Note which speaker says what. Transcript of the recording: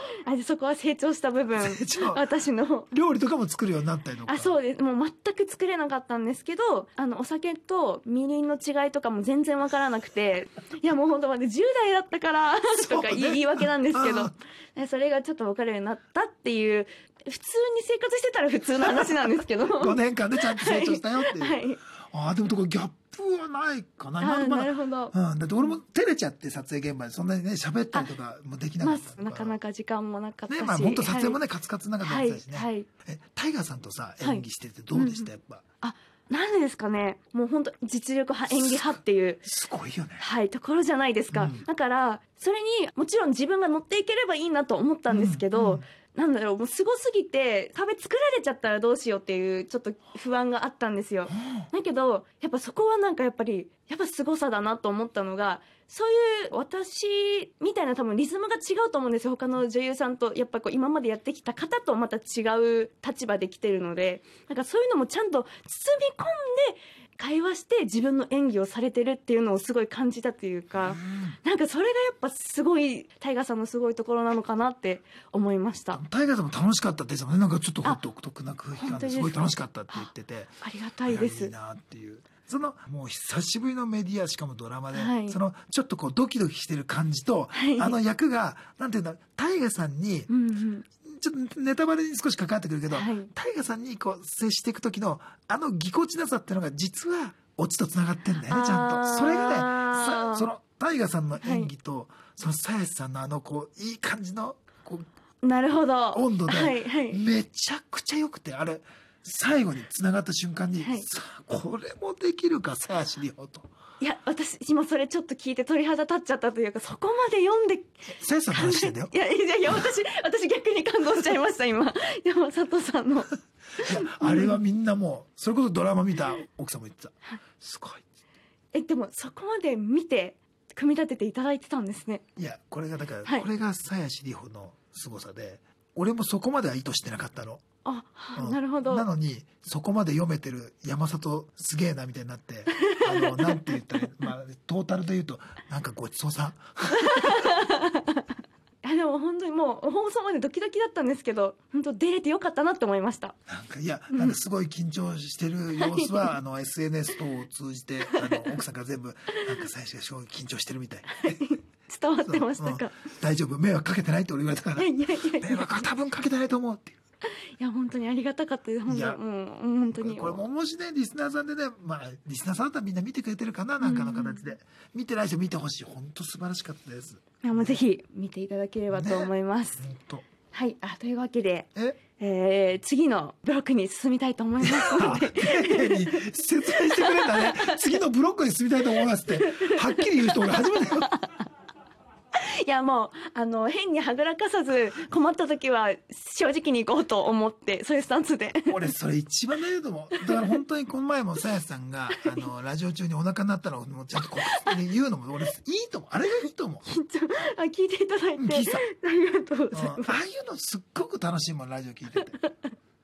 Speaker 1: あ、でそこは成長した部分。
Speaker 2: 成長
Speaker 1: 私の。
Speaker 2: 料理とかも作るようになったりとか
Speaker 1: あ、そうです。もう全く作れなかったんですけど、あの、お酒とみりんの違いとかも全然わからなくて、いや、もう本当まで10代だったから、
Speaker 2: そ
Speaker 1: と
Speaker 2: うね
Speaker 1: か言い言い訳なんですけ
Speaker 2: う
Speaker 1: ど
Speaker 2: ん、
Speaker 1: でそれがちょっとわかるようになったっていう、普通に生活してたら普通の話なんですけど。
Speaker 2: 5年間でちゃんと成長したよっていう、
Speaker 1: はい。
Speaker 2: ああでもとこれギャップはないかな今
Speaker 1: あ
Speaker 2: のま
Speaker 1: な
Speaker 2: だ
Speaker 1: るほど。
Speaker 2: うん、だって俺も照れちゃって撮影現場でそんなにね喋ったりとかもできなか
Speaker 1: ま
Speaker 2: った
Speaker 1: あ、なかな
Speaker 2: か
Speaker 1: か時間もなかったし。
Speaker 2: ねまあ本当撮影もね、
Speaker 1: ね、
Speaker 2: カツカツなかった
Speaker 1: はい、
Speaker 2: りしね、
Speaker 1: はい。
Speaker 2: えタイガーさんとさ
Speaker 1: はい
Speaker 2: 演技しててどうでした、やっぱ
Speaker 1: なんですかねもう本当実力派演技派っていう、
Speaker 2: すごいよね
Speaker 1: はい、ところじゃないですか、
Speaker 2: うん
Speaker 1: だからそれにもちろん自分が乗っていければいいなと思ったんですけど、
Speaker 2: うんうん
Speaker 1: なんだろうもうすごすぎて壁作られちゃったらどうしようっていうちょっと不安があったんですよだけどやっぱそこはなんかやっぱりやっぱ凄さだなと思ったのがそういう私みたいな多分リズムが違うと思うんですよ他の女優さんとやっぱこう今までやってきた方とまた違う立場で来てるのでなんかそういうのもちゃんと包み込んで会話して自分の演技をされてるっていうのをすごい感じたというかなんかそれがやっぱすごいタイガーさんのすごいところなのかなって思いました
Speaker 2: タイガーさんも楽しかったって言ってたもんねなんかちょっとこう独特な空気感
Speaker 1: 本当
Speaker 2: で
Speaker 1: です
Speaker 2: す
Speaker 1: か
Speaker 2: ごい楽しかったって言ってて
Speaker 1: ありがたいで
Speaker 2: やい
Speaker 1: す
Speaker 2: いなっていうそのもう久しぶりのメディアしかもドラマで、
Speaker 1: はい
Speaker 2: そのちょっとこうドキドキしてる感じと、
Speaker 1: はい
Speaker 2: あの役がなんていうんだタイガーさんに
Speaker 1: うんうん
Speaker 2: ちょっとネタバレに少し関わってくるけど、
Speaker 1: はい
Speaker 2: タイガさんにこう接していく時のあのぎこちなさっていうのが実はオチとつながってんだよねちゃん
Speaker 1: あ
Speaker 2: と
Speaker 1: ー
Speaker 2: それがねさそのタイガさんの演技と、そのさやしさんのあのこういい感じのこう
Speaker 1: なるほど
Speaker 2: 温度で
Speaker 1: はいはい
Speaker 2: めちゃくちゃ良くてあれ最後につながった瞬間に、
Speaker 1: はい
Speaker 2: さあこれもできるかさやしりほと
Speaker 1: いや私今それちょっと聞いて鳥肌立っちゃったというかそこまで読んで
Speaker 2: さやしさんの話してんだよ
Speaker 1: いやいやいや私私逆に感動しちゃいました今 山里さんの
Speaker 2: いや あれはみんなもうそれこそドラマ見た奥さんも言ってたすごい
Speaker 1: えでもそこまで見て組み立てていただいてたんですね
Speaker 2: いやこれがだから、
Speaker 1: はい
Speaker 2: これが鞘師里穂の凄さで俺もそこまでは意図してなかったの、
Speaker 1: あ、
Speaker 2: うん
Speaker 1: なるほど
Speaker 2: なのにそこまで読めてる山里すげえなみたいになって あのなんて言ったら、まあ、トータルで言うとなんかごちそうさん
Speaker 1: いやでも本当にもう放送までドキドキだったんですけど本当出れてよかったなって思いました
Speaker 2: なんかいやなんかすごい緊張してる様子は、あの SNS 等を通じてあ の奥さんが全部なんか鞘師がすごい緊張してるみたい
Speaker 1: 伝わってましたか、
Speaker 2: うん大丈夫迷惑かけてないって俺言われたから
Speaker 1: いやいやいやい
Speaker 2: 迷
Speaker 1: や
Speaker 2: 惑は多分かけてないと思うっていう
Speaker 1: いや本当にありがたかったです本
Speaker 2: い
Speaker 1: 当
Speaker 2: や
Speaker 1: にうん本当に
Speaker 2: これももしねリスナーさんでねまあリスナーさんだったらみんな見てくれてるかななんかの形で、見てない人見てほしい本当素晴らしかったです
Speaker 1: いやもうぜひ見ていただければと思います、
Speaker 2: 本当
Speaker 1: はいあというわけで、
Speaker 2: え
Speaker 1: えー、次のブロックに進みたいと思いますの
Speaker 2: あ
Speaker 1: で
Speaker 2: 丁寧に説明してくれたね次のブロックに進みたいと思いますってはっきり言う人俺初めて
Speaker 1: いやもうあの変にはぐらかさず困った時は正直に行こうと思ってそういうスタンスで
Speaker 2: 俺それ一番だけどもだから本当にこの前もさやさんがあのラジオ中にお腹になったのをもうちゃんとこう言うのも俺いいと思うあれがいいと思う
Speaker 1: あ聞いていただい
Speaker 2: うん
Speaker 1: て
Speaker 2: 聞いた
Speaker 1: ありがとうご
Speaker 2: うん
Speaker 1: ざいます
Speaker 2: ああいうのすっごく楽しいもんラジオ聞いてて